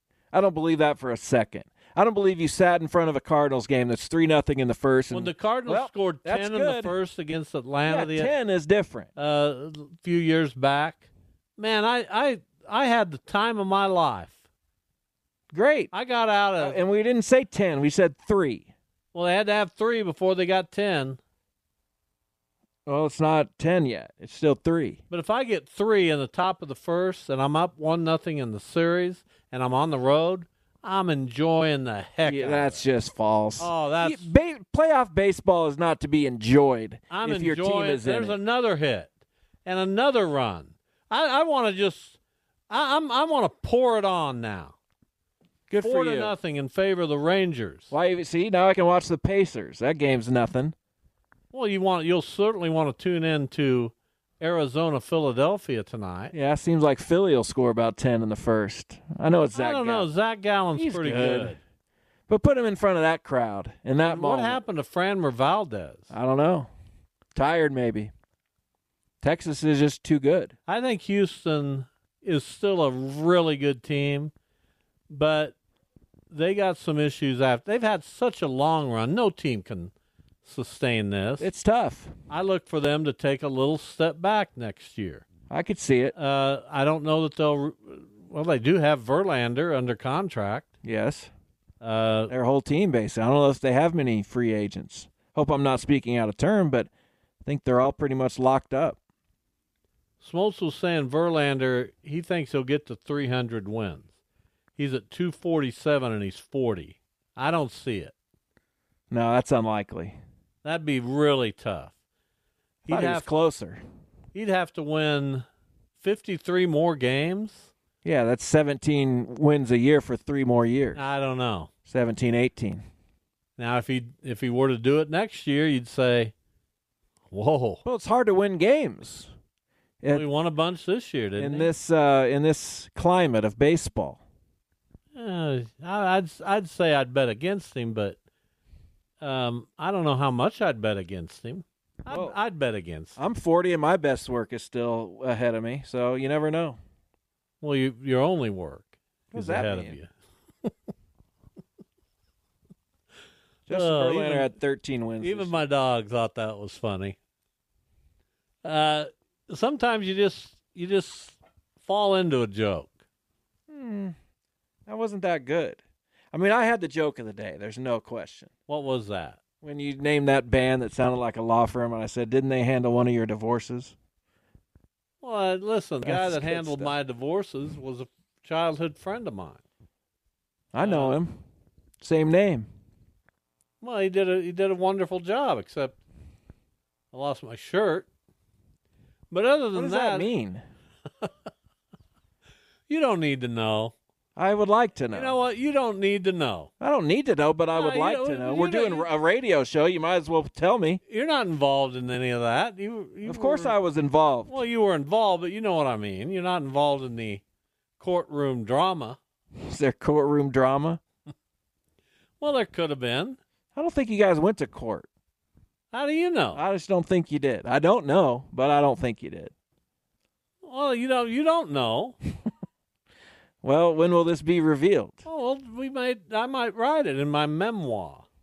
I don't believe that for a second. I don't believe you sat in front of a Cardinals game that's three nothing in the first. when and- the Cardinals Well, scored that's ten in the good. first against Atlanta yeah, the ten is different. uh, few years back, man, I I I had the time of my life. Great. I uh, got out of Uh, and we didn't say ten. We said three. well, they had to have three before they got ten. Well, it's not ten yet. It's still three. But if I get three in the top of the first and I'm up one nothing in the series and I'm on the road, I'm enjoying the heck. Yeah, out that's of it. just false. Oh, that's- Yeah, ba- playoff baseball is not to be enjoyed I'm if your enjoying. team is in there's it. another hit and another run. I, I want to just I, I'm I want to pour it on now. Good Four for to you. nothing in favor of the Rangers. Why even see now? I can watch the Pacers. That game's nothing. Well, you want you'll certainly want to tune in to Arizona Philadelphia tonight. Yeah, it seems like Philly will score about ten in the first. I know it's Zach. I don't know. Gallen. Zach Gallen's He's pretty good. good. But put him in front of that crowd in that What moment. happened to Fran Mervaldez? I don't know. Tired maybe. Texas is just too good. I think Houston is still a really good team, but they got some issues after. They've had such a long run. No team can sustain this. It's tough. I look for them to take a little step back next year. I could see it. Uh, I don't know that they'll. Well, they do have Verlander under contract. Yes. Uh, Their whole team basically. I don't know if they have many free agents. Hope I'm not speaking out of turn, but I think they're all pretty much locked up. Smoltz was saying Verlander, he thinks he'll get to 300 wins. He's at 247 and he's 40. I don't see it. No, that's unlikely. That'd be really tough. He He'd was have, closer. he'd have to win 53 more games. Yeah, that's 17 wins a year for three more years. I don't know. Seventeen, eighteen. 17, 18. Now, if he if he were to do it next year, you'd say, "Whoa, Well, it's hard to win games. It- we won a bunch this year, didn't in we?" this uh, in this climate of baseball. Uh, I- I'd I'd say I'd bet against him, but um, I don't know how much I'd bet against him. I'd, Well- I'd bet against. Him. I'm 40 and my best work is still ahead of me, so you never know. Well, you, your only work What does is that ahead mean? of you. Justin Oh, Verlander even- had 13 wins. Even this my dog thought that was funny. Uh, sometimes you just you just fall into a joke. year. that wasn't that good. I mean, I had the joke of the day. There's no question. What was that? When you named that band that sounded like a law firm, and I said, "Didn't they handle one of your divorces?" Well, uh, listen, the guy That's that good handled stuff. my divorces was a childhood friend of mine. I Uh, know him. Same name. Well, he did a he did a wonderful job, except I lost my shirt. But other than What does that, that mean? you don't need to know. I would like to know. You know what? You don't need to know. I don't need to know, but I No, would you like don't- to know. you We're don't- doing a radio show. You might as well tell me. You're not involved in any of that. You, you Of course, were- I was involved. Well, you were involved, but you know what I mean. You're not involved in the courtroom drama. Is there courtroom drama? Well, there could have been. I don't think you guys went to court. How do you know? I just don't think you did. I don't know, but I don't think you did. Well, you know, you don't know. Well, when will this be revealed? Oh, well, we might. I might write it in my memoir.